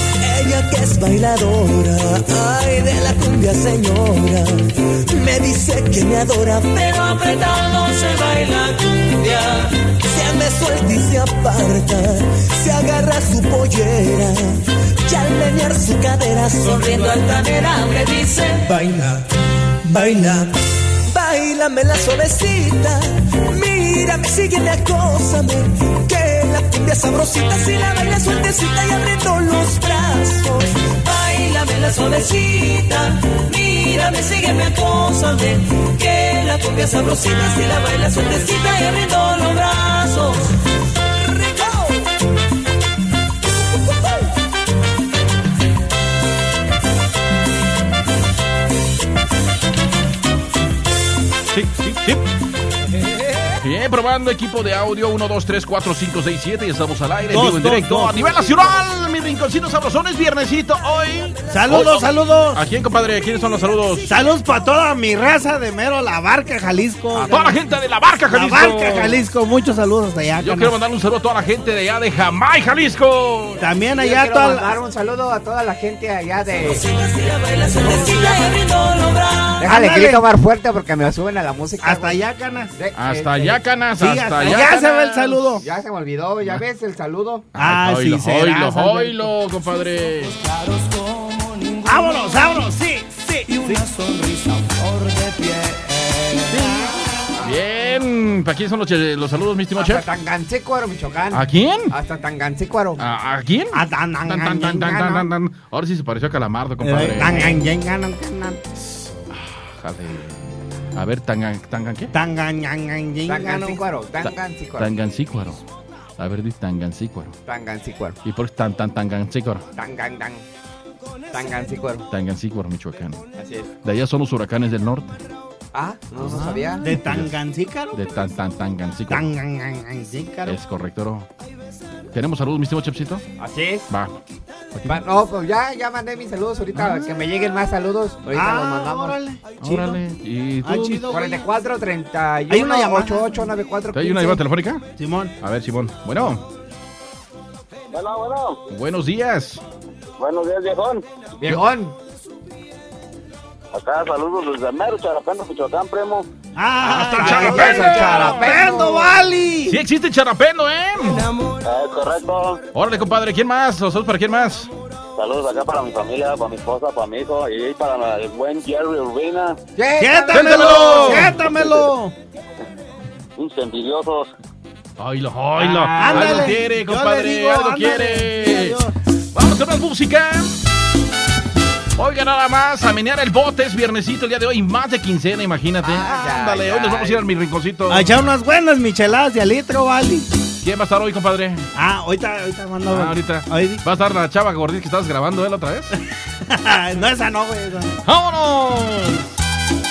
Ella que es bailadora, ay de la cumbia señora, me dice que me adora, Pero apretado se baila cumbia. se me suelta y se aparta, se agarra su pollera, y al menear su cadera Sonriendo altanera me dice. Baila, baila, bailame la suavecita. Mírame, sígueme, acósame. Que la cumbia es sabrosita, si la baila sueltecita y abriendo los brazos. Bailame la suavecita, mírame, sígueme, acósame. Que la cumbia sabrosita, si la baila sueltecita y abriendo los brazos. Rico. Sí, sí, sí. Bien, probando equipo de audio 1, 2, 3, 4, 5, 6, 7. Estamos al aire, en Dos, vivo, en dos, directo dos. a nivel nacional. Mi rinconcito sabrosón es viernesito hoy. Saludos, Hoy- saludos. ¿A quién, compadre? ¿Quiénes son los saludos? Saludos para toda mi raza de mero La Barca, Jalisco. A toda la gente de la barca, La Jalisco. Barca, Jalisco. Muchos saludos hasta allá. Yo canas. quiero mandarle un saludo a toda la gente de allá de Jamaica, Jalisco. También Yo allá quiero toda mandar la- un saludo a toda la gente allá de. Si la baila sueltecita y abriendo los brazos. Déjale Ándale. grito más fuerte porque me suben a la música. hasta güey. allá, canas. De- Hasta de- allá, canas, Eh, Sí, hasta hasta allá. allá se ve el canas. saludo. eh, Ya se me olvidó, ya ves el saludo. Ah, Ay, sí, será, oilo, Alberto. oilo, oilo, compadre. Vámonos, vámonos. Sí, sí. sí. Bien, ¿para quién son los, che- los saludos, mi estimado Hasta Ah, chef? Ah, Tangancícuaro, Michoacán. ¿A quién? Hasta Tangancícuaro. ¿A, a quién? Ah, tan, Tan, tan, tan, tan, tan, tan, tan, tan. Ahora sí se pareció a Calamardo, compadre. Eh, tan, gan, yan, ganan, ganan. Jale. A ver, tangan, tangan qué? Tan, gan, yan, gan, yan, ganan. Tangancícuaro, Ta- Tangancícuaro. Tangancícuaro. A ver, di tangancícuaro. Tangancícuaro. ¿Y por qué tan, tan, tangancícuaro? Tangan, tan. Tangancícuaro. Tangancícuaro, Michoacán. Así es. De allá son los huracanes del norte. Ah, no lo sabía. De Tangancícaro. De tan, tan, tangancícuaro. Tan, gan, gan, gan, sícaro. Es correcto. oro. ¿Tenemos saludos, mi estimado chepsito? Así es. Va. Va- No, pues ya, ya mandé mis saludos ahorita. Que me lleguen más saludos. Ahorita los Ah, mandamos. órale. Órale. ¿Y tú? Ah, chido, güey. 44 31 Hay una llamada. 88 94 ¿Hay una 15. llamada telefónica? Simón. A ver, Simón. Bueno, Bueno, bueno, buenos días. buenos días, viejón. Viejón. Acá saludos desde Mero, Charapendo, Michoacán, primo. Ah, Hasta saludos Charapendo. a Charapendo, Vali. Sí existe Charapendo, ¿eh? Eh, correcto. Órale, compadre. ¿Quién más? ¿Los saludos para quién más? Saludos acá para mi familia, para mi esposa, para mi hijo y para el buen Jerry Urbina. Quétamelo, quétamelo. Unos envidiosos. Oilo, oilo. Ah, algo ándale. quiere, Yo compadre. le digo, algo ándale. quiere. Sí, adiós. Vamos con más música. Oiga, nada más, a menear el bote es viernesito el día de hoy, más de quincena, imagínate. Ah, ya, Ándale, ya. hoy nos vamos a ir a mi rinconcito. A echar unas buenas micheladas de alitro, Vali. ¿Quién va a estar hoy, compadre? Ah, ahorita, ahorita mando. Ah, ahorita. Ahí- ¿Va a estar la chava gordita que estabas grabando él otra vez? no, esa no, güey. esa no. ¡Vámonos!